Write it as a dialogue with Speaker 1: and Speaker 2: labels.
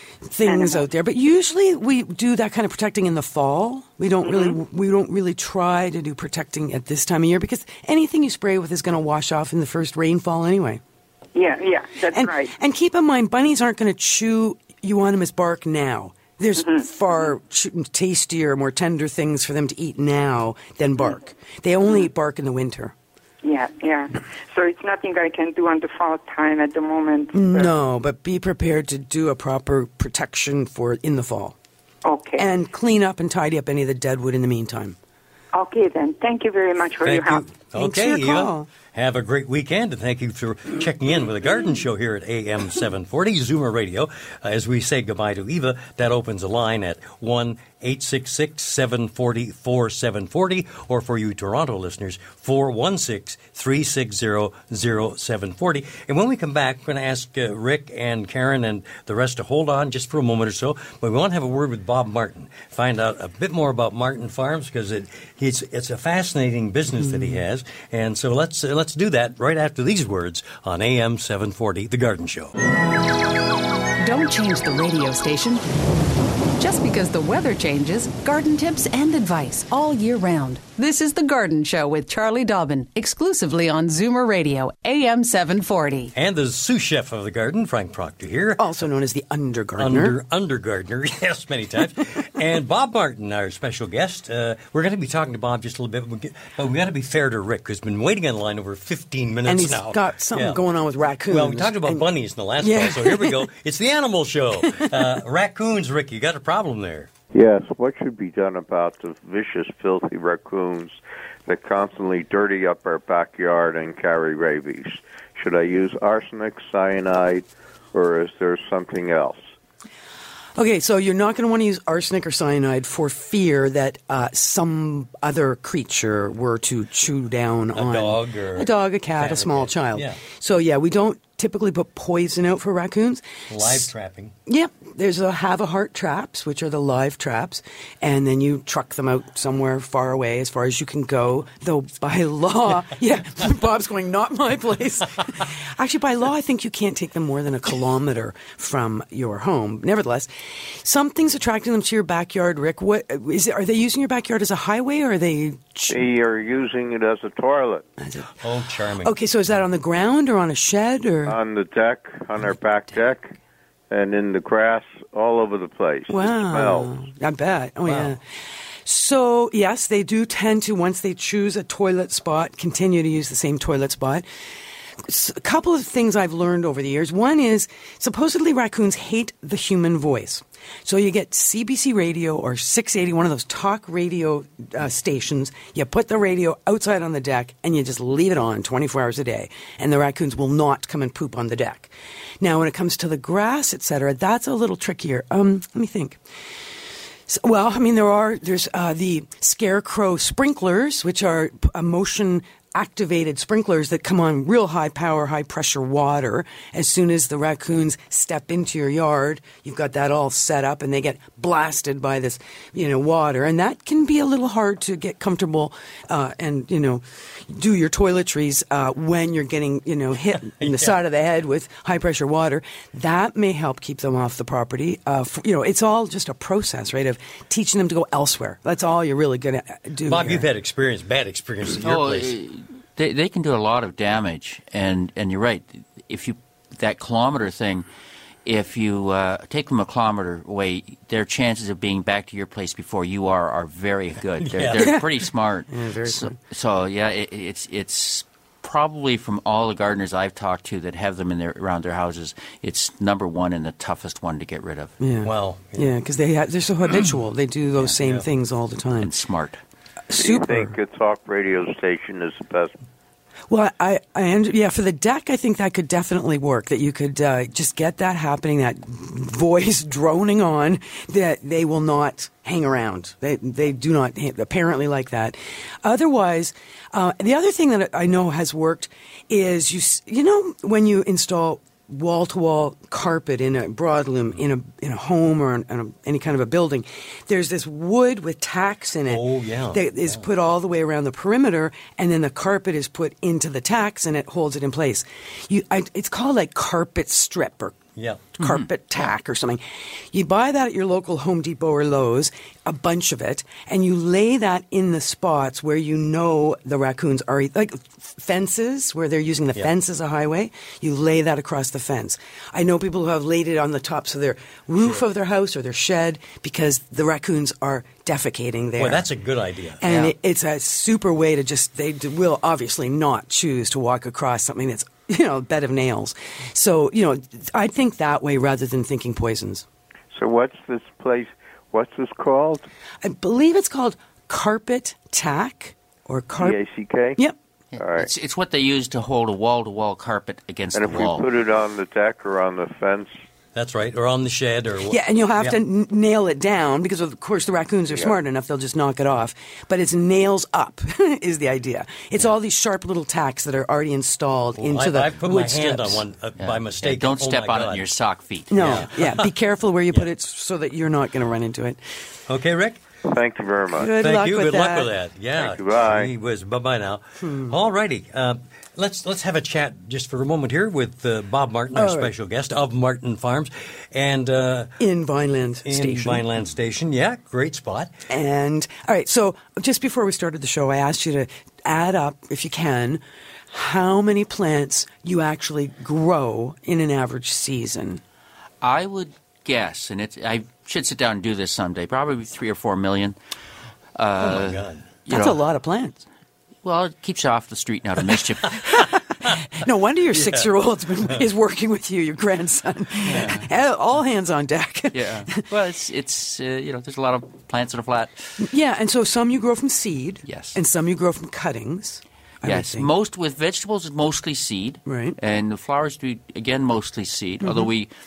Speaker 1: things out there. But usually we do that kind of protecting in the fall. We don't really mm-hmm. we don't really try to do protecting at this time of year because anything you spray with is going to wash off in the first rainfall anyway.
Speaker 2: Yeah, yeah, that's
Speaker 1: And
Speaker 2: right.
Speaker 1: and keep in mind bunnies aren't going to chew euonymus bark now. There's
Speaker 2: Mm-hmm.
Speaker 1: far tastier, more tender things for them to eat now than bark. They
Speaker 2: Mm-hmm.
Speaker 1: only eat bark in the winter.
Speaker 2: Yeah, yeah. So it's nothing I can do on the fall time at the moment.
Speaker 1: No, but be prepared to do a proper protection for in the fall.
Speaker 2: Okay.
Speaker 1: And clean up and tidy up any of the dead wood in the meantime.
Speaker 2: okay, then. Thank you very much for your help.
Speaker 3: you.
Speaker 1: Thanks
Speaker 3: okay, Eva. Have a great weekend, and thank you for checking in with the Garden Show here at AM 740 Zoomer Radio. Uh, as we say goodbye to Eva, that opens a line at 1 866 740 4740, or for you Toronto listeners, 416 360 0740. And when we come back, we're going to ask uh, Rick and Karen and the rest to hold on just for a moment or so. But we want to have a word with Bob Martin, find out a bit more about Martin Farms because it, it's, it's a fascinating business that he has. And so let's, uh, let's do that right after these words on AM 740, The Garden Show.
Speaker 4: Don't change the radio station. Just because the weather changes, garden tips and advice all year round. This is The Garden Show with Charlie Dobbin, exclusively on Zoomer Radio, AM 740.
Speaker 3: And the sous chef of the garden, Frank Proctor here.
Speaker 1: Also known as the undergardener.
Speaker 3: Under undergardener, yes, many times, and Bob Martin, our special guest. Uh, we're going to be talking to Bob just a little bit, but we get- but we got to be fair to Rick, who's been waiting in line over 15 minutes
Speaker 1: and he's
Speaker 3: now.
Speaker 1: got something
Speaker 3: Yeah.
Speaker 1: going on with raccoons.
Speaker 3: Well, we talked about
Speaker 1: And-
Speaker 3: bunnies in the last
Speaker 1: Yeah.
Speaker 3: call, so here we go. It's the animal show. Uh, raccoons, Rick, you got a problem there.
Speaker 5: Yes, what should be done about the vicious, filthy raccoons that constantly dirty up our backyard and carry rabies? Should I use arsenic, cyanide, or is there something else?
Speaker 1: Okay, so you're not going to want to use arsenic or cyanide for fear that uh, some other creature were to chew down on
Speaker 3: dog or
Speaker 1: a dog, a cat,
Speaker 3: cat
Speaker 1: a small
Speaker 3: cat.
Speaker 1: child.
Speaker 3: Yeah.
Speaker 1: So yeah, we don't typically put poison out for raccoons.
Speaker 3: Live trapping.
Speaker 1: Yep, there's a have a heart traps, which are the live traps, and then you truck them out somewhere far away, as far as you can go. Though by law, yeah, Bob's going not my place. Actually, by law, I think you can't take them more than a kilometer from your home. Nevertheless, something's attracting them to your backyard. Rick, what is it? Are they using your backyard as a highway, or are they?
Speaker 5: They are using it as a toilet
Speaker 3: Oh, charming.
Speaker 1: Okay, so is that on the ground or on a shed or?
Speaker 5: On the deck, on our back deck, and in the grass all over the place.
Speaker 1: Wow. I bet. Oh,
Speaker 3: Wow.
Speaker 1: yeah. So, yes, they do tend to, once they choose a toilet spot, continue to use the same toilet spot. A couple of things I've learned over the years. One is supposedly raccoons hate the human voice. So you get CBC radio or 680, one of those talk radio uh, stations. You put the radio outside on the deck and you just leave it on 24 hours a day. And the raccoons will not come and poop on the deck. Now, when it comes to the grass, et cetera, that's a little trickier. Um, let me think. So- well, I mean, there are there's uh, the scarecrow sprinklers, which are uh, motion activated sprinklers that come on real high power, high pressure water. As soon as the raccoons step into your yard, you've got that all set up, and they get blasted by this, you know, water, and that can be a little hard to get comfortable uh, and you know do your toiletries uh, when you're getting you know hit in the side of the head with high pressure water. That may help keep them off the property. Uh, f you know, it's all just a process, right, of teaching them to go elsewhere. That's all you're really going to do.
Speaker 3: Bob,
Speaker 1: here.
Speaker 3: you've had experience, bad experience at your
Speaker 6: Oh,
Speaker 3: place.
Speaker 6: They they can do a lot of damage, and and you're right. If you that kilometer thing. If you uh, take them a kilometer away, their chances of being back to your place before you are are very good. They're,
Speaker 3: Yeah.
Speaker 6: they're pretty smart.
Speaker 1: Yeah, very
Speaker 6: so,
Speaker 1: smart.
Speaker 6: so yeah, it, it's it's probably from all the gardeners I've talked to that have them in their around their houses, it's number one and the toughest one to get rid of.
Speaker 1: Yeah.
Speaker 3: Well,
Speaker 1: Yeah, because they ha- they're so habitual. They do those same things all the time.
Speaker 6: And smart.
Speaker 5: Do you think a talk radio station is the best?
Speaker 1: Well, I, I, yeah, for the deck, I think that could definitely work. That you could uh, just get that happening, that voice droning on. That they will not hang around. They, they do not apparently like that. Otherwise, uh, the other thing that I know has worked is you, you know, when you install wall to wall carpet in a broadloom in a in a home or in, in a, any kind of a building, there's this wood with tacks in it
Speaker 3: Oh, yeah.
Speaker 1: that is put all the way around the perimeter, and then the carpet is put into the tacks, and it holds it in place. You, I, it's called like carpet strip or
Speaker 3: Yeah. Mm-hmm.
Speaker 1: carpet tack or something. You buy that at your local Home Depot or Lowe's, a bunch of it, and you lay that in the spots where you know the raccoons are, like fences where they're using the
Speaker 3: Yeah.
Speaker 1: fence as a highway. You lay that across the fence. I know people who have laid it on the tops of their roof of their house or their shed because the raccoons are defecating there.
Speaker 3: Well, that's a good idea.
Speaker 1: And
Speaker 6: Yeah.
Speaker 1: it, it's a super way to just, they will obviously not choose to walk across something that's, you know, a bed of nails. So, you know, I think that way rather than thinking poisons.
Speaker 5: So what's this place? What's this called?
Speaker 1: I believe it's called carpet tack or
Speaker 5: C
Speaker 1: carpet.
Speaker 5: A C K.
Speaker 1: Yep.
Speaker 5: All right.
Speaker 6: It's, it's what they use to hold a wall to wall carpet against
Speaker 5: And
Speaker 6: the
Speaker 5: if we
Speaker 6: wall.
Speaker 5: put it on the deck or on the fence,
Speaker 3: That's right. Or on the shed or
Speaker 1: Yeah, and you'll have
Speaker 3: Yeah.
Speaker 1: to n- nail it down because, of course, the raccoons are
Speaker 5: Yeah.
Speaker 1: smart enough; they'll just knock it off. But it's nails up is the idea. It's all these sharp little tacks that are already installed into
Speaker 3: I,
Speaker 1: the
Speaker 3: I put
Speaker 1: wood
Speaker 3: my hand on one uh,
Speaker 6: Yeah.
Speaker 3: by
Speaker 6: Yeah,
Speaker 3: mistake.
Speaker 6: don't
Speaker 3: Oh,
Speaker 6: step
Speaker 3: my
Speaker 6: on it in your sock feet.
Speaker 1: No,
Speaker 3: Yeah.
Speaker 1: yeah. Be careful where you put it so that you're not going to run into it.
Speaker 3: Okay, Rick.
Speaker 5: thank you very much.
Speaker 1: Good
Speaker 3: Thank
Speaker 1: luck
Speaker 3: you.
Speaker 1: with
Speaker 3: Good
Speaker 1: that.
Speaker 3: luck with that. Yeah.
Speaker 5: Thank you. Bye.
Speaker 3: Gee whiz. Bye bye now. All righty. Uh, let's let's have a chat just for a moment here with uh, Bob Martin, our
Speaker 1: All right.
Speaker 3: special guest of Martin Farms, and uh,
Speaker 1: In Vineland Station.
Speaker 3: in
Speaker 1: Station.
Speaker 3: Vineland Station. Yeah, great spot.
Speaker 1: And all right, so just before we started the show, I asked you to add up, if you can, how many plants you actually grow in an average season.
Speaker 6: I would guess, and it's, I should sit down and do this someday, probably three or four million.
Speaker 3: oh
Speaker 6: Uh,
Speaker 3: my God.
Speaker 1: That's
Speaker 6: know,
Speaker 1: a lot of plants.
Speaker 6: Well, it keeps you off the street and out of mischief.
Speaker 1: No wonder your six-year-old is working with you, your grandson. All hands on deck.
Speaker 6: yeah. Well, it's it's uh, you know there's a lot of plants in a flat.
Speaker 1: Yeah, and so some you grow from seed.
Speaker 6: Yes.
Speaker 1: And some you grow from cuttings. I
Speaker 6: yes, most with vegetables it's mostly seed.
Speaker 1: Right.
Speaker 6: And the flowers do again mostly seed. Although we,